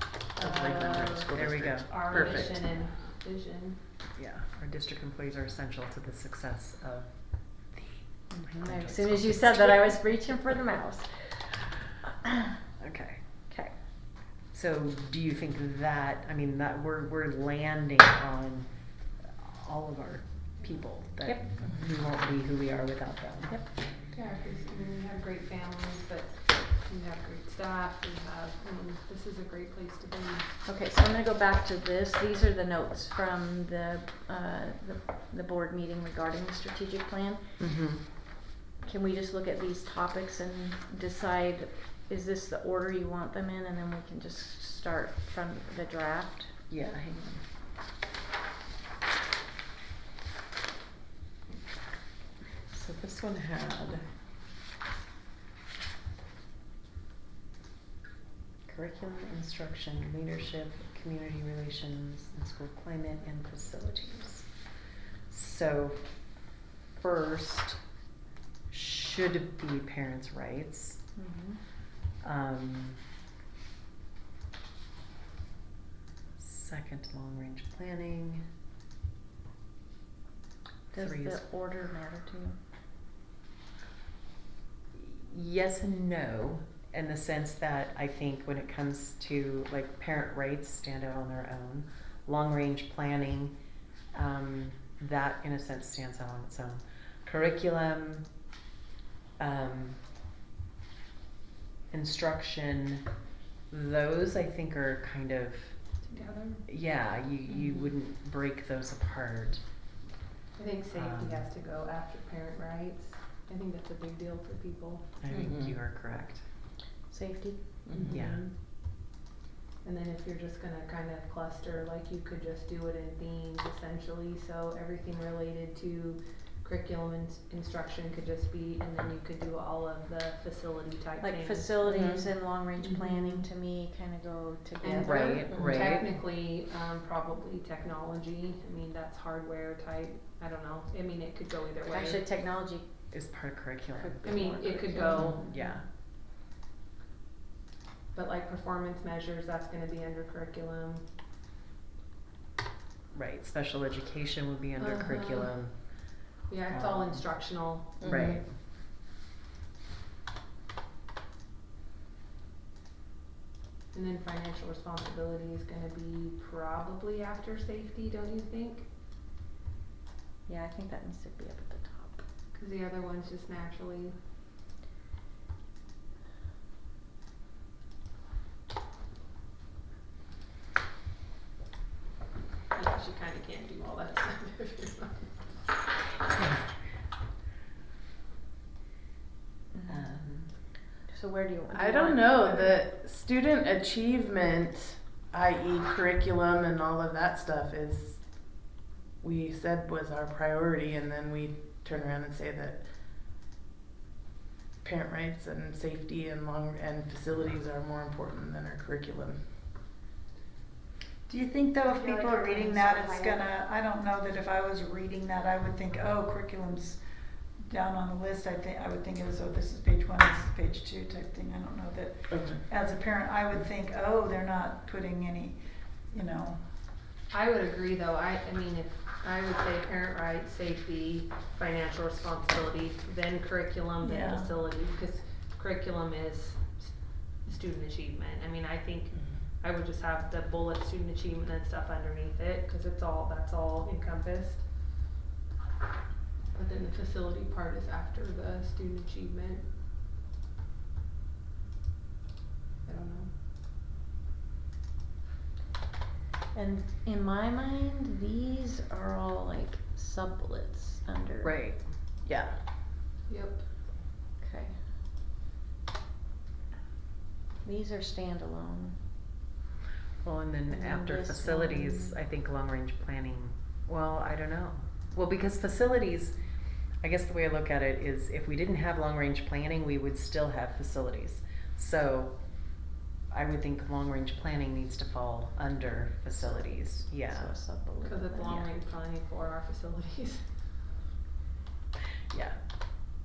Lakeland um, Grove School Uh, There we go. District. Our Perfect. mission and vision. Yeah, our district employees are essential to the success of the. Lakeland High As soon as School you said that, I was District. reaching for the mouse. Okay, Okay. so do you think that, I mean, that we're, we're landing on all of our people? That Yep. we won't be who we are without them? Yep. Yeah, because, I mean, we have great families, but we have great staff, we have, I mean, this is a great place to be. Okay, so I'm gonna go back to this. These are the notes from the, uh, the, the board meeting regarding the strategic plan. Mm-hmm. Can we just look at these topics and decide, is this the order you want them in, and then we can just start from the draft? Yeah, hang on. So this one had. Curriculum, instruction, leadership, community relations, and school climate and facilities. So first should be parents' rights. Mhm. Um, second long range planning. Does Three is- the order matter to you? yes and no in the sense that I think when it comes to like parent rights stand out on their own, long range planning, um, that in a sense stands out on its own. Curriculum, um, instruction, those I think are kind of Together, yeah you you Mhm. wouldn't break those apart. I think safety Um, has to go after parent rights. I think that's a big deal for people. I think you Mhm. are correct. Safety? Yeah. Mhm. And then if you're just gonna kind of cluster, like you could just do it in themes essentially, so everything related to curriculum and s- instruction could just be, and then you could do all of the facility type things. Like facilities Mm-hmm. Mhm. and long-range Mhm. planning to me kinda go together. And Right, they're right. Technically, um, probably technology, I mean, that's hardware type, I don't know, I mean, it could go either way. Actually, technology Is part of curriculum. could be I mean, more it could curriculum. go, Yeah. but like performance measures, that's gonna be under curriculum. Right, special education would be under Uh-huh. curriculum. Yeah, it's all Um, instructional, Mm-hmm. Mhm. Right. and then financial responsibility is gonna be probably after safety, don't you think? Yeah, I think that needs to be up at the top. Cause the other ones just naturally, I guess you kinda can't do all that stuff if you're not. Um, Mm-hmm. Uh, So where do you want? I don't know. The student achievement, i.e., curriculum and all of that stuff, is we said was our priority, and then we turn around and say that parent rights and safety and long and facilities are more important than our curriculum. Do you think though, I if feel people like are our reading brains that, are it's higher. gonna, I don't know that if I was reading that, I would think, oh, curriculum's down on the list, I think, I would think it was, oh, this is page one, this is page two type thing, I don't know that. Okay. As a parent, I would think, oh, they're not putting any, you know, I would agree though, I, I mean, if, I would say parent rights, safety, financial responsibility, then curriculum, then Yeah. facility, because curriculum is s- student achievement, I mean, I think I would just have the bullet student achievement and stuff underneath it, cause it's all, that's all encompassed. But then the facility part is after the student achievement. I don't know. And in my mind, these are all like sublets under. Right, Yeah. Yep. Okay. These are standalone. well, and then And then after this facilities, one. I think long-range planning, well, I don't know. Well, because facilities, I guess the way I look at it is if we didn't have long-range planning, we would still have facilities. So I would think long-range planning needs to fall under facilities, yeah, So a sublet. Cause it's of that. long range planning for our facilities. yeah.